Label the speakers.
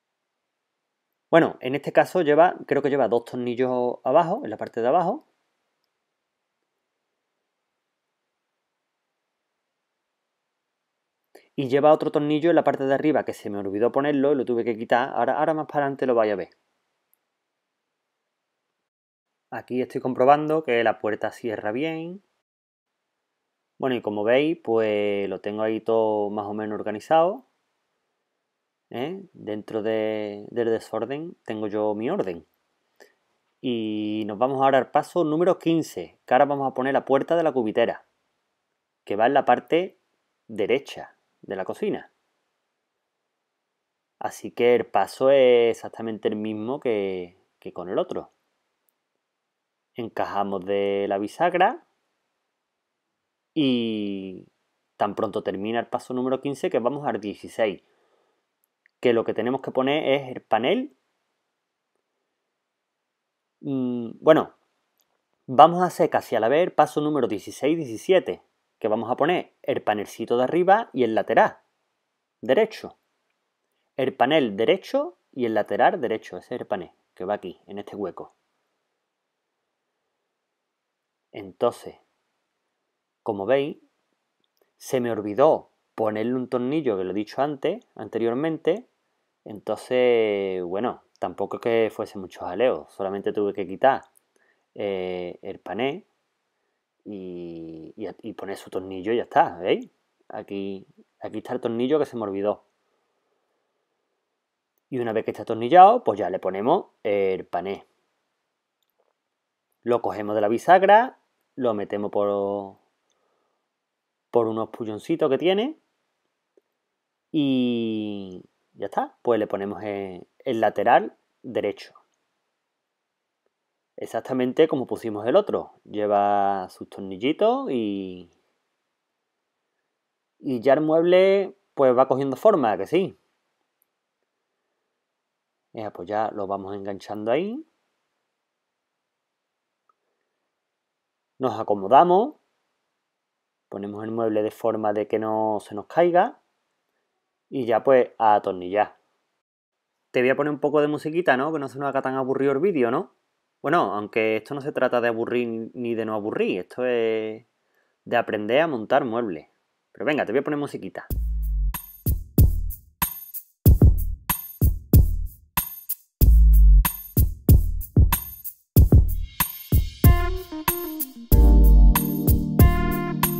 Speaker 1: Bueno, en este caso lleva, creo que lleva dos tornillos abajo, en la parte de abajo. Y lleva otro tornillo en la parte de arriba que se me olvidó ponerlo y lo tuve que quitar. Ahora, ahora más para adelante lo vaya a ver. Aquí estoy comprobando que la puerta cierra bien. Bueno, y como veis, pues lo tengo ahí todo más o menos organizado. ¿eh? Dentro del desorden tengo yo mi orden. Y nos vamos ahora al paso número 15, que ahora vamos a poner la puerta de la cubitera, que va en la parte derecha de la cocina. Así que el paso es exactamente el mismo que con el otro encajamos de la bisagra y tan pronto termina el paso número 15 que vamos al 16, que lo que tenemos que poner es el panel. Mm, bueno, vamos a hacer casi a la vez paso número 16 17, que vamos a poner el panelcito de arriba y el lateral derecho. El panel derecho y el lateral derecho, ese es el panel que va aquí, en este hueco. Entonces, como veis, se me olvidó ponerle un tornillo que lo he dicho antes, anteriormente. Entonces, bueno, tampoco que fuese mucho jaleo, solamente tuve que quitar eh, el pané y, poner su tornillo y ya está, ¿veis? Aquí, aquí está el tornillo que se me olvidó. Y una vez que está atornillado, pues ya le ponemos el pané. Lo cogemos de la bisagra, lo metemos por, por unos pulloncitos que tiene y ya está. Pues le ponemos el lateral derecho. Exactamente como pusimos el otro. Lleva sus tornillitos y. Y ya el mueble pues va cogiendo forma, que sí. pues ya lo vamos enganchando ahí. Nos acomodamos. Ponemos el mueble de forma de que no se nos caiga. Y ya pues a atornillar. Te voy a poner un poco de musiquita, ¿no? Que no se nos haga tan aburrido el vídeo, ¿no? Bueno, aunque esto no se trata de aburrir ni de no aburrir, esto es de aprender a montar muebles. Pero venga, te voy a poner musiquita.